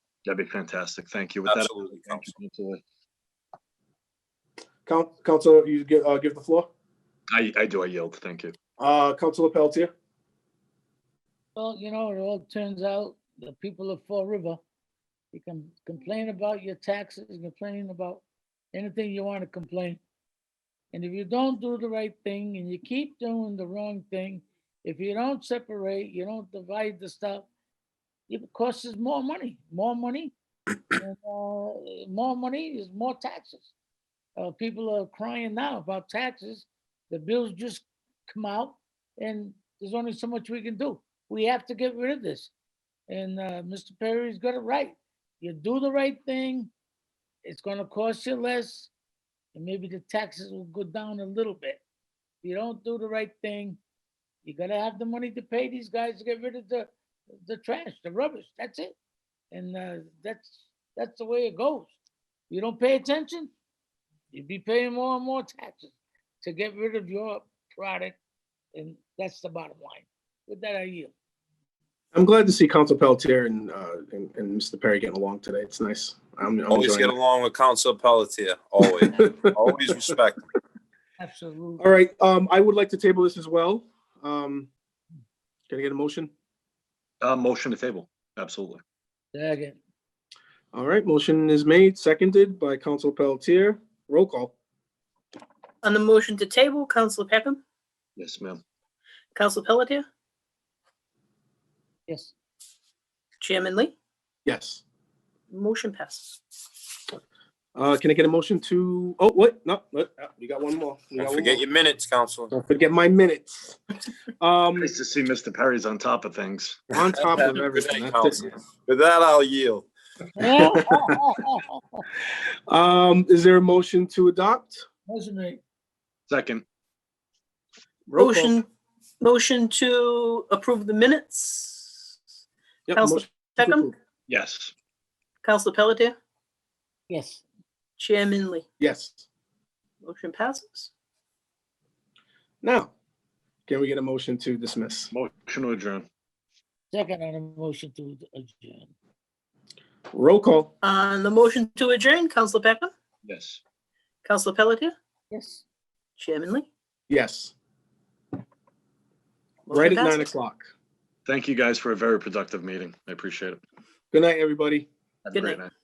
That'd be fantastic. Thank you. With that, Absolutely. thank you, Counselor. Coun- Counselor, you give, uh, give the floor. I, I do, I yield. Thank you. Uh, Counselor Pelletier, Well, you know, it all turns out the people of Fall River, you can complain about your taxes, complain about anything you want to complain. And if you don't do the right thing and you keep doing the wrong thing, if you don't separate, you don't divide the stuff, it costs us more money, more money. and, uh, More money is more taxes. Uh, People are crying now about taxes. The bills just come out and there's only so much we can do we have to get rid of this. And uh, Mr. Perry's got it right. You do the right thing, it's gonna cost you less, and maybe the taxes will go down a little bit. If you don't do the right thing, you gotta have the money to pay these guys to get rid of the, the trash, the rubbish, that's it. And uh, that's, that's the way it goes. You don't pay attention, you'd be paying more and more taxes to get rid of your product, and that's the bottom line. With that, I yield. I'm glad to see Counselor Pelletier and, uh, and, and Mr. Perry getting along today. It's nice. I'm, I'm Always get enjoying it. along with Council Pelletier, always, always respect. him. Absolutely. All right, um, I would like to table this as well. Um, can I get a motion? Uh, motion to table. Absolutely. Second, All right, motion is made, seconded by Counselor Pelletier. Roll call. On the motion to table, Council Peckham, Yes, ma'am. Council Pelletier, yes. Chairman Lee, Yes. motion passes. Uh, can I get a motion to, oh, what? No, what? Uh, You got one more. You got Don't one forget more. your minutes, Counselor. Don't forget my minutes. Um, Nice to see Mr. Perry's on top of things. on Have top a of good everything. night, That's it. Counselor. With that, I'll yield. Motion Um, is there a motion to adopt? made. Second, Roll call. Motion, motion to approve the minutes, Yep, Council motion to Peckham, approve. yes. Council Pelletier, Yes, Chairman Lee, Yes. motion passes. Now, can we get a motion to dismiss? Motion to adjourn. second on a motion to adjourn. Roll call. On the motion to adjourn, Council Peckham, Yes. Council Pelletier, Yes. Chairman Lee. Yes. motion Right at nine passes. o'clock. Thank you guys for a very productive meeting. I appreciate it. Good night, everybody. Have a Good great night. night.